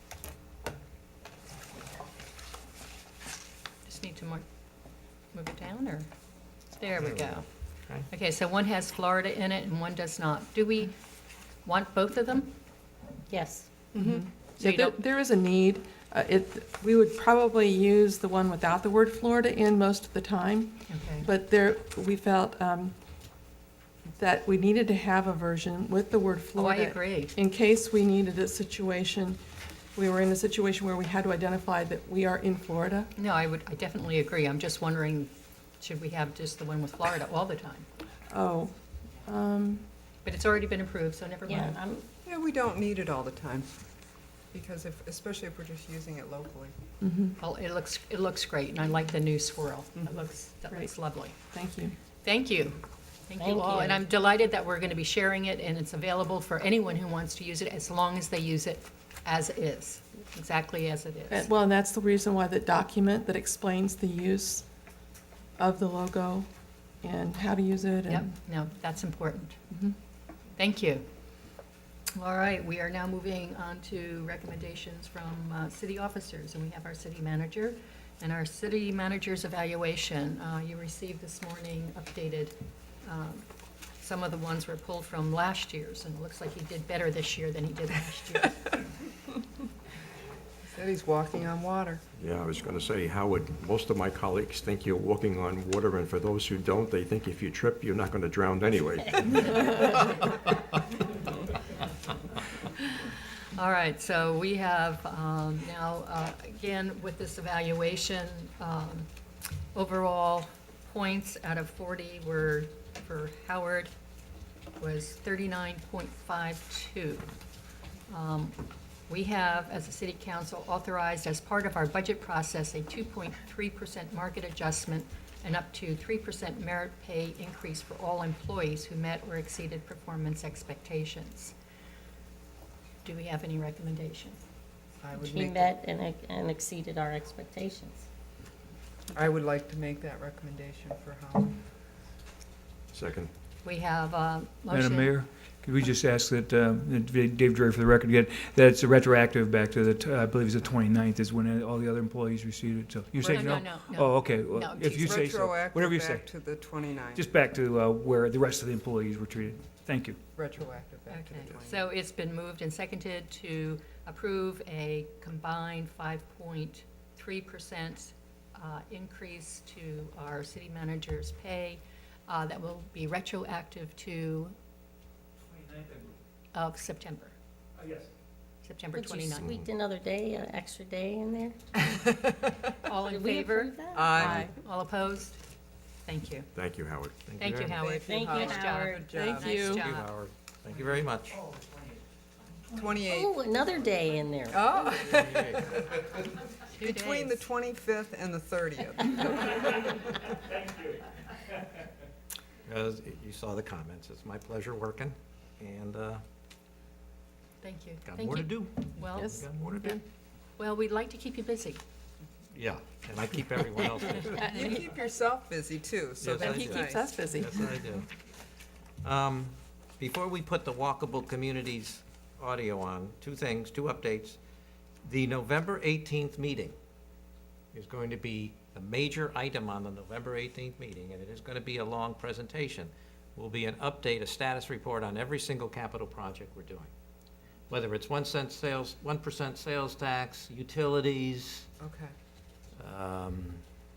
Just need to mark, move it down, or, there we go. Okay. Okay, so one has Florida in it and one does not. Do we want both of them? Mm-hmm. Yes. So you Yeah, there- don't- There is a need. Uh, It, we would probably use the one without the word Florida in most of the time, Okay, but there, we felt um, that we needed to have a version with the word oh, I Florida. agree. In case we needed a situation, we were in a situation where we had to identify that we are in Florida. No, I would, I definitely agree. I'm just wondering, should we have just the one with Florida all the time? Oh, um, But it's already been approved, so never Yeah, mind. I'm, Yeah, we don't need it all the time, because if, especially if we're just using it locally. mhm, Well, it looks, it looks great, and I like the new swirl. That looks, that looks lovely. thank you. Thank you. Thank you Thank all, and you. I'm delighted that we're going to be sharing it, and it's available for anyone who wants to use it, as long as they use it as is, exactly as it And- is. Well, and that's the reason why the document that explains the use of the logo and how to use it Yep, and. no, that's important. Mhm. Thank you. Mm-hmm. All right, we are now moving on to recommendations from uh, city officers, and we have our city manager and our city manager's evaluation. Uh, You received this morning updated, um, some of the ones were pulled from last year's, and it looks like he did better this year than he did last year. Said he's walking on water. Yeah, I was going to say, Howard, most of my colleagues think you're walking on water, and for those who don't, they think if you trip, you're not going to drown anyway. All right, so we have um, now, uh, again, with this evaluation, um, overall points out of 40 were, for Howard, was 39.52. Um, We have, as a city council, authorized as part of our budget process, a 2.3% market adjustment and up to 3% merit pay increase for all employees who met or exceeded performance expectations. Do we have any recommendations? I would she make, met and and exceeded our expectations. that- I would like to make that recommendation for Howard. Second. We have a motion. Madam Mayor, could we just ask that, uh, that Dave Dreher for the record, get, that it's retroactive back to the, t- I believe it's the 29th is when all the other employees received it, so, you say No, no? no, Oh, no, okay, No, well, if you geez. say so, whatever you say, Retroactive back to the 29th. just back to, uh, where the rest of the employees were treated, thank you. Retroactive back to Okay, the 29th. so it's been moved and seconded to approve a combined 5.3% uh, increase to our city manager's pay uh, that will be retroactive to? Of September. Yes. September Would you 29th. Mm-hmm. squeak another day, an extra day in there? All in Did we favor? approve that? Aye. All opposed? Thank you. Thank you, Howard. Thank you, very much. Howard. Thank you, Howard. Nice job. Howard. Good Thank job. you. Thank Nice you, job. Howard. Thank you very much. 28, Oh, another day in there. oh, Two between the days. 25th and the 30th. As you saw the comments, it's my pleasure working, and uh, Thank you. got Thank more to you. do. Well, Yes. Got more to do. well, we'd like to keep you busy. Yeah, and I keep everyone else busy. You keep yourself busy too, so Yes, I that's And nice. he keeps us busy. Yes, I do. Um, Before we put the walkable communities audio on, two things, two updates. The November 18th meeting is going to be a major item on the November 18th meeting, and it is going to be a long presentation. Will be an update, a status report on every single capital project we're doing. Whether it's one cent sales, 1% sales tax, utilities, Okay. um,